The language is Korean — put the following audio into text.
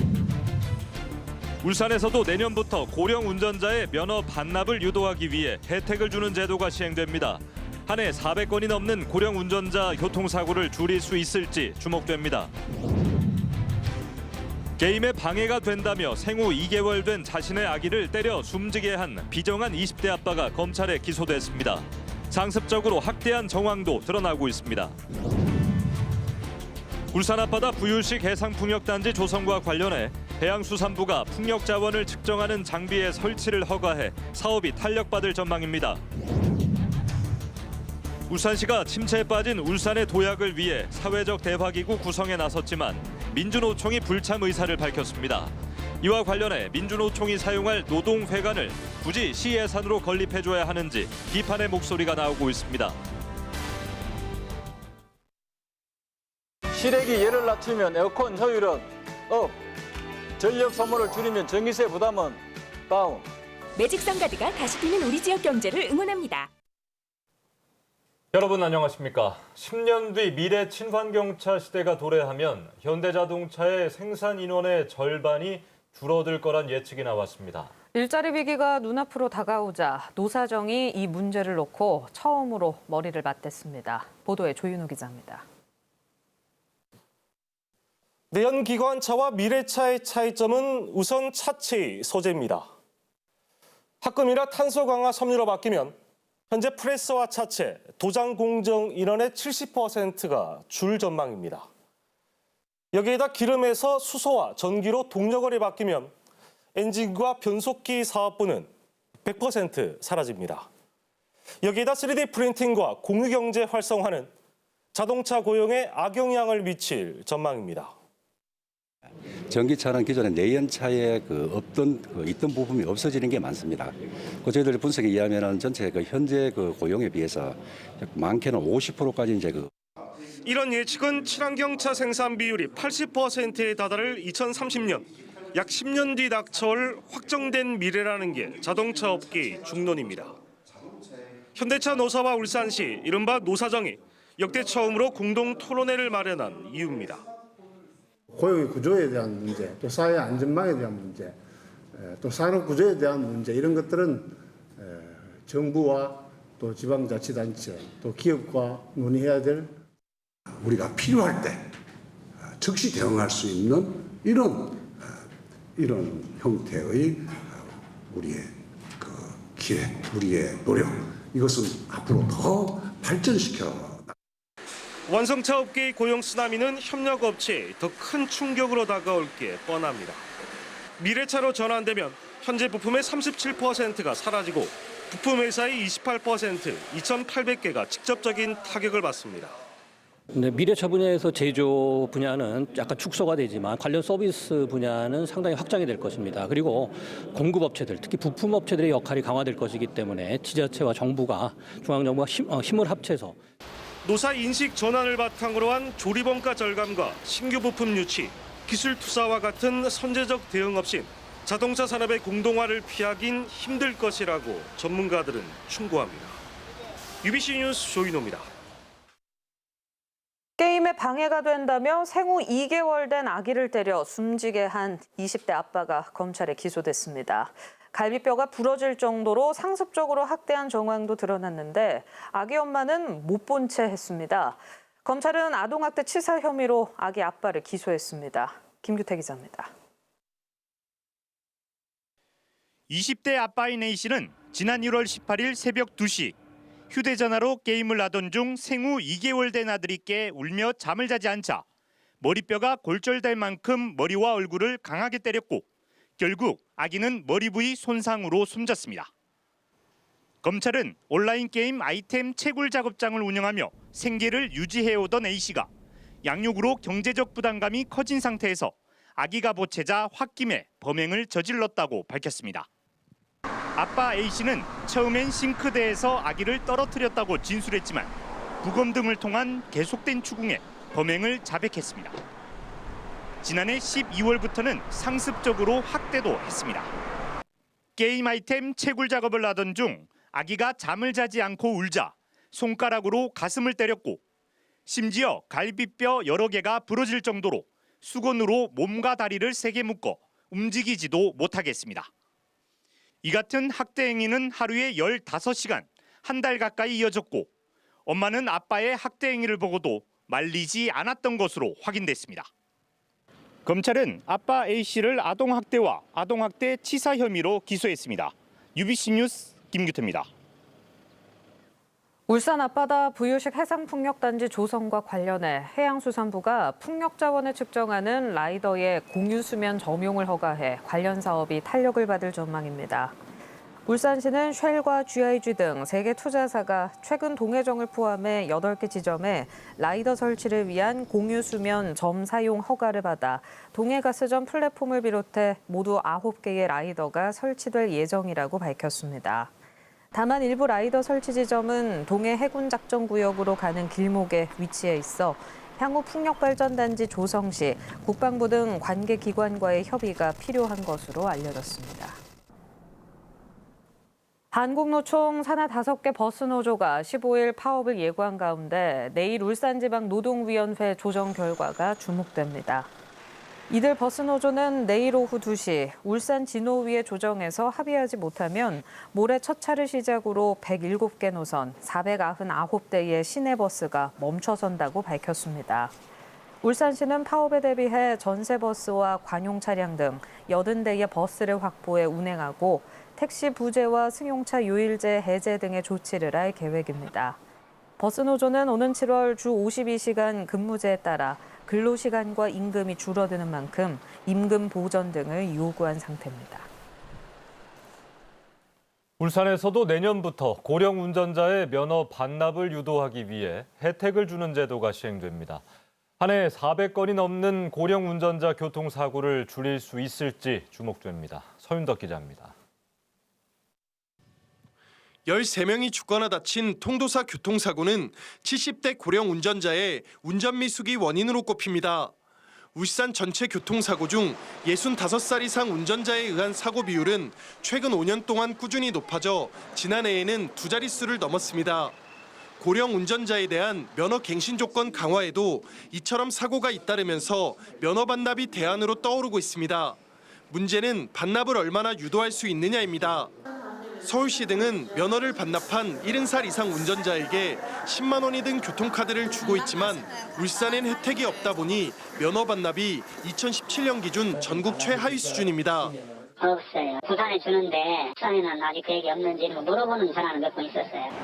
울산에서도 내년부터 고령 운전자의 면허 반납을 유도하기 위해 혜택을 주는 제도가 시행됩니다. 한 해 400건이 넘는 고령 운전자 교통사고를 줄일 수 있을지 주목됩니다. 게임에 방해가 된다며 생후 2개월 된 자신의 아기를 때려 숨지게 한 비정한 20대 아빠가 검찰에 기소됐습니다. 상습적으로 학대한 정황도 드러나고 있습니다. 울산 앞바다 부유시 해상풍력단지 조성과 관련해 해양수산부가 풍력 자원을 측정하는 장비의 설치를 허가해 사업이 탄력받을 전망입니다. 울산시가 침체에 빠진 울산의 도약을 위해 사회적 대화기구 구성에 나섰지만 민주노총이 불참 의사를 밝혔습니다. 이와 관련해 민주노총이 사용할 노동회관을 굳이 시 예산으로 건립해줘야 하는지 비판의 목소리가 나오고 있습니다. 실외기 열을 낮추면 에어컨 효율은 업. 전력 소모를 줄이면 전기세 부담은 다운. 매직 선가드가 다시 뛰는 우리 지역 경제를 응원합니다. 여러분 안녕하십니까? 10년 뒤 미래 친환경차 시대가 도래하면 현대자동차의 생산 인원의 절반이 줄어들 거란 예측이 나왔습니다. 일자리 위기가 눈앞으로 다가오자 노사정이 이 문제를 놓고 처음으로 머리를 맞댔습니다. 보도에 조윤호 기자입니다. 내연기관차와 미래차의 차이점은 우선 차체의 소재입니다. 합금이나 탄소 강화 섬유로 바뀌면 현재 프레스와 차체, 도장 공정 인원의 70%가 줄 전망입니다. 여기에다 기름에서 수소와 전기로 동력원이 바뀌면 엔진과 변속기 사업부는 100% 사라집니다. 여기에다 3D 프린팅과 공유경제 활성화는 자동차 고용에 악영향을 미칠 전망입니다. 전기차는 기존에 내연차에 그 없던 그 있던 부품이 없어지는 게 많습니다. 그 저희들 분석에 의하면은 전체 그 현재 그 고용에 비해서 많게는 50%까지 이제 그 이런 예측은 친환경 차 생산 비율이 80%에 다다를 2030년 약 10년 뒤 닥쳐올 확정된 미래라는 게 자동차 업계의 중론입니다. 현대차 노사와 울산시 이른바 노사정이 역대 처음으로 공동 토론회를 마련한 이유입니다. 고용의 구조에 대한 문제, 또 사회 안전망에 대한 문제, 에, 또 산업 구조에 대한 문제 이런 것들은 에, 정부와 또 지방자치단체, 또 기업과 논의해야 될 우리가 필요할 때 어, 즉시 대응할 수 있는 이런 어, 이런 형태의 어, 우리의 그 기회, 우리의 노력 이것은 앞으로 더 발전시켜 완성차 업계의 고용 쓰나미는 협력 업체에 더 큰 충격으로 다가올 게 뻔합니다. 미래차로 전환되면 현재 부품의 37%가 사라지고 부품 회사의 28%, 2,800개가 직접적인 타격을 받습니다. 네, 미래차 분야에서 제조 분야는 약간 축소가 되지만 관련 서비스 분야는 상당히 확장이 될 것입니다. 그리고 공급 업체들, 특히 부품 업체들의 역할이 강화될 것이기 때문에 지자체와 정부가 중앙 정부가 힘, 어, 힘을 합쳐서 노사 인식 전환을 바탕으로 한 조리원가 절감과 신규 부품 유치, 기술 투자와 같은 선제적 대응 없인 자동차 산업의 공동화를 피하긴 힘들 것이라고 전문가들은 충고합니다. UBC 뉴스 조인호입니다. 게임에 방해가 된다며 생후 2개월 된 아기를 때려 숨지게 한 20대 아빠가 검찰에 기소됐습니다. 갈비뼈가 부러질 정도로 상습적으로 학대한 정황도 드러났는데 아기 엄마는 못 본 채 했습니다. 검찰은 아동학대 치사 혐의로 아기 아빠를 기소했습니다. 김규태 기자입니다. 20대 아빠인 A 씨는 지난 1월 18일 새벽 2시 휴대전화로 게임을 하던 중 생후 2개월 된 아들이 깨 울며 잠을 자지 않자 머리뼈가 골절될 만큼 머리와 얼굴을 강하게 때렸고 결국 아기는 머리 부위 손상으로 숨졌습니다. 검찰은 온라인 게임 아이템 채굴 작업장을 운영하며 생계를 유지해오던 A 씨가 양육으로 경제적 부담감이 커진 상태에서 아기가 보채자 홧김에 범행을 저질렀다고 밝혔습니다. 아빠 A 씨는 처음엔 싱크대에서 아기를 떨어뜨렸다고 진술했지만 부검 등을 통한 계속된 추궁에 범행을 자백했습니다. 지난해 12월부터는 상습적으로 학대도 했습니다. 게임 아이템 채굴 작업을 하던 중 아기가 잠을 자지 않고 울자 손가락으로 가슴을 때렸고 심지어 갈비뼈 여러 개가 부러질 정도로 수건으로 몸과 다리를 세게 묶어 움직이지도 못하겠습니다. 이 같은 학대 행위는 하루에 15시간, 한 달 가까이 이어졌고 엄마는 아빠의 학대 행위를 보고도 말리지 않았던 것으로 확인됐습니다. 검찰은 아빠 A 씨를 아동 학대와 아동 학대 치사 혐의로 기소했습니다. UBC 뉴스 김규태입니다. 울산 앞바다 부유식 해상풍력단지 조성과 관련해 해양수산부가 풍력 자원을 측정하는 라이더의 공유수면 점용을 허가해 관련 사업이 탄력을 받을 전망입니다. 울산시는 쉘과 GIG 등 세계 투자사가 최근 동해정을 포함해 8개 지점에 라이더 설치를 위한 공유 수면 점 사용 허가를 받아 동해가스점 플랫폼을 비롯해 모두 9개의 라이더가 설치될 예정이라고 밝혔습니다. 다만 일부 라이더 설치 지점은 동해 해군 작전 구역으로 가는 길목에 위치해 있어 향후 풍력발전단지 조성 시 국방부 등 관계 기관과의 협의가 필요한 것으로 알려졌습니다. 한국노총 산하 5개 버스 노조가 15일 파업을 예고한 가운데 내일 울산지방 노동위원회 조정 결과가 주목됩니다. 이들 버스노조는 내일 오후 2시 울산 진호위의 조정에서 합의하지 못하면 모레 첫 차를 시작으로 107개 노선 499대의 시내버스가 멈춰선다고 밝혔습니다. 울산시는 파업에 대비해 전세버스와 관용 차량 등 80대의 버스를 확보해 운행하고 택시 부재와 승용차 요일제 해제 등의 조치를 할 계획입니다. 버스노조는 오는 7월 주 52시간 근무제에 따라 근로시간과 임금이 줄어드는 만큼 임금 보전 등을 요구한 상태입니다. 울산에서도 내년부터 고령 운전자의 면허 반납을 유도하기 위해 혜택을 주는 제도가 시행됩니다. 한 해 400건이 넘는 고령 운전자 교통사고를 줄일 수 있을지 주목됩니다. 서윤덕 기자입니다. 13명이 죽거나 다친 통도사 교통사고는 70대 고령 운전자의 운전 미숙이 원인으로 꼽힙니다. 울산 전체 교통사고 중 65살 이상 운전자에 의한 사고 비율은 최근 5년 동안 꾸준히 높아져 지난해에는 두 자릿수를 넘었습니다. 고령 운전자에 대한 면허 갱신 조건 강화에도 이처럼 사고가 잇따르면서 면허 반납이 대안으로 떠오르고 있습니다. 문제는 반납을 얼마나 유도할 수 있느냐입니다. 서울시 등은 면허를 반납한 70살 이상 운전자에게 10만 원이 든 교통카드를 주고 있지만 울산엔 혜택이 없다 보니 면허 반납이 2017년 기준 전국 최하위 수준입니다. 없어요. 부산에 주는데 부산에는 아직 계획이 없는지 물어보는 전화는 몇 번 있었어요.